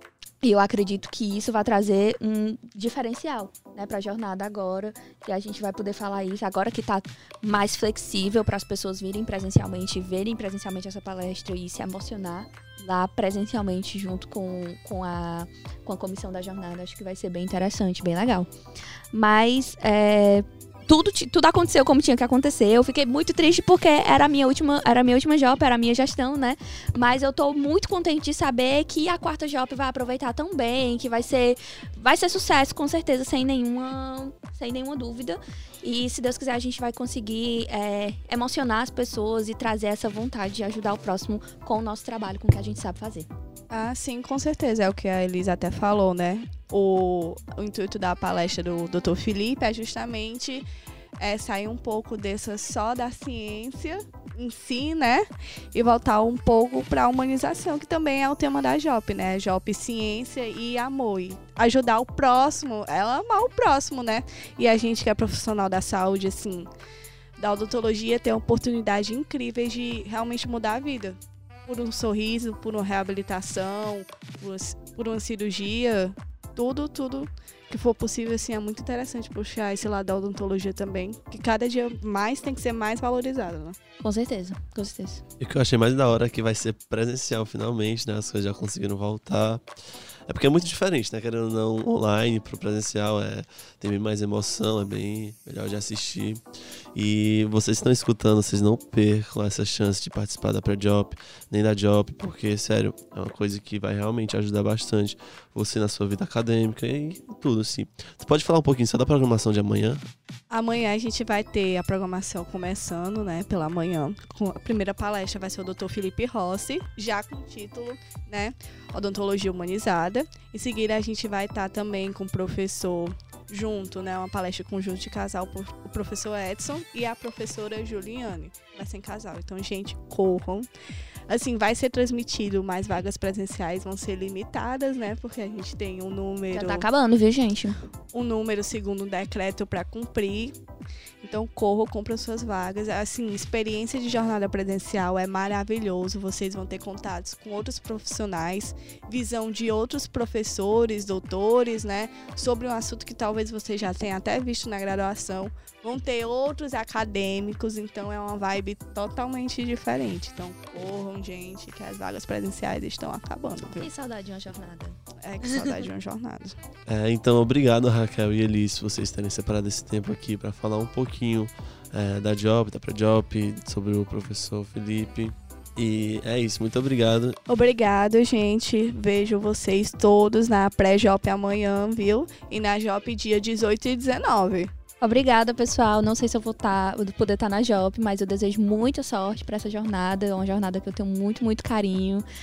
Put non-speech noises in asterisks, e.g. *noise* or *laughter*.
E eu acredito que isso vai trazer um diferencial, né, para a jornada agora, que a gente vai poder falar isso agora que está mais flexível para as pessoas virem presencialmente, verem presencialmente essa palestra e se emocionar lá presencialmente junto com, com, a, com a comissão da jornada. Acho que vai ser bem interessante, bem legal. Mas, é, tudo, tudo aconteceu como tinha que acontecer. Eu fiquei muito triste porque era a minha última, era minha última job, era a minha gestão, né? Mas eu tô muito contente de saber que a quarta job vai aproveitar tão bem, que vai ser vai ser sucesso com certeza, sem nenhuma sem nenhuma dúvida. E se Deus quiser, a gente vai conseguir é, emocionar as pessoas e trazer essa vontade de ajudar o próximo com o nosso trabalho, com o que a gente sabe fazer. Ah, sim, com certeza. É o que a Elisa até falou, né? O, o intuito da palestra do Dr. Felipe é justamente é, sair um pouco dessa só da ciência em si, né? E voltar um pouco para a humanização, que também é o tema da JOP, né? JOP Ciência e Amor. E ajudar o próximo, ela amar o próximo, né? E a gente que é profissional da saúde, assim, da odontologia, tem oportunidade incríveis de realmente mudar a vida. Por um sorriso, por uma reabilitação, por, por uma cirurgia, tudo, tudo que for possível, assim, é muito interessante puxar esse lado da odontologia também, que cada dia mais tem que ser mais valorizado, né? Com certeza, com certeza. E o que eu achei mais da hora é que vai ser presencial finalmente, né? As coisas já conseguiram voltar. É porque é muito diferente, né? Querendo ou não, online pro presencial é, tem bem mais emoção, é bem melhor de assistir. E vocês estão escutando, vocês não percam essa chance de participar da pré-job, nem da job, porque, sério, é uma coisa que vai realmente ajudar bastante você na sua vida acadêmica e tudo, assim. Você pode falar um pouquinho só da programação de amanhã? Amanhã a gente vai ter a programação começando, né, pela manhã. A primeira palestra vai ser o Dr. Felipe Rossi, já com o título, né, Odontologia Humanizada. Em seguida a gente vai estar tá também com o professor junto, né, uma palestra conjunto de casal, o professor Edson e a professora Juliane. Vai ser em casal. Então, gente, corram. Assim, vai ser transmitido, mas vagas presenciais vão ser limitadas, né? Porque a gente tem um número. Já tá acabando, viu, gente? Um número segundo um decreto para cumprir. Então, corra, compra suas vagas. Assim, experiência de jornada presencial é maravilhoso. Vocês vão ter contatos com outros profissionais, visão de outros professores, doutores, né? Sobre um assunto que talvez você já tenha até visto na graduação. Vão ter outros acadêmicos, então é uma vibe totalmente diferente. Então, corram, gente, que as vagas presenciais estão acabando. Viu? Que saudade de uma jornada. É, que saudade de uma jornada. *laughs* É, então, obrigado, Raquel e Elis, vocês terem separado esse tempo aqui para falar um pouquinho é, da Job, da pré-Job, sobre o professor Felipe. E é isso, muito obrigado. Obrigado, gente. Vejo vocês todos na pré-Jop amanhã, viu? E na Jop dia 18 e 19. Obrigada, pessoal. Não sei se eu vou tá, poder estar tá na JOP, mas eu desejo muita sorte para essa jornada. É uma jornada que eu tenho muito, muito carinho.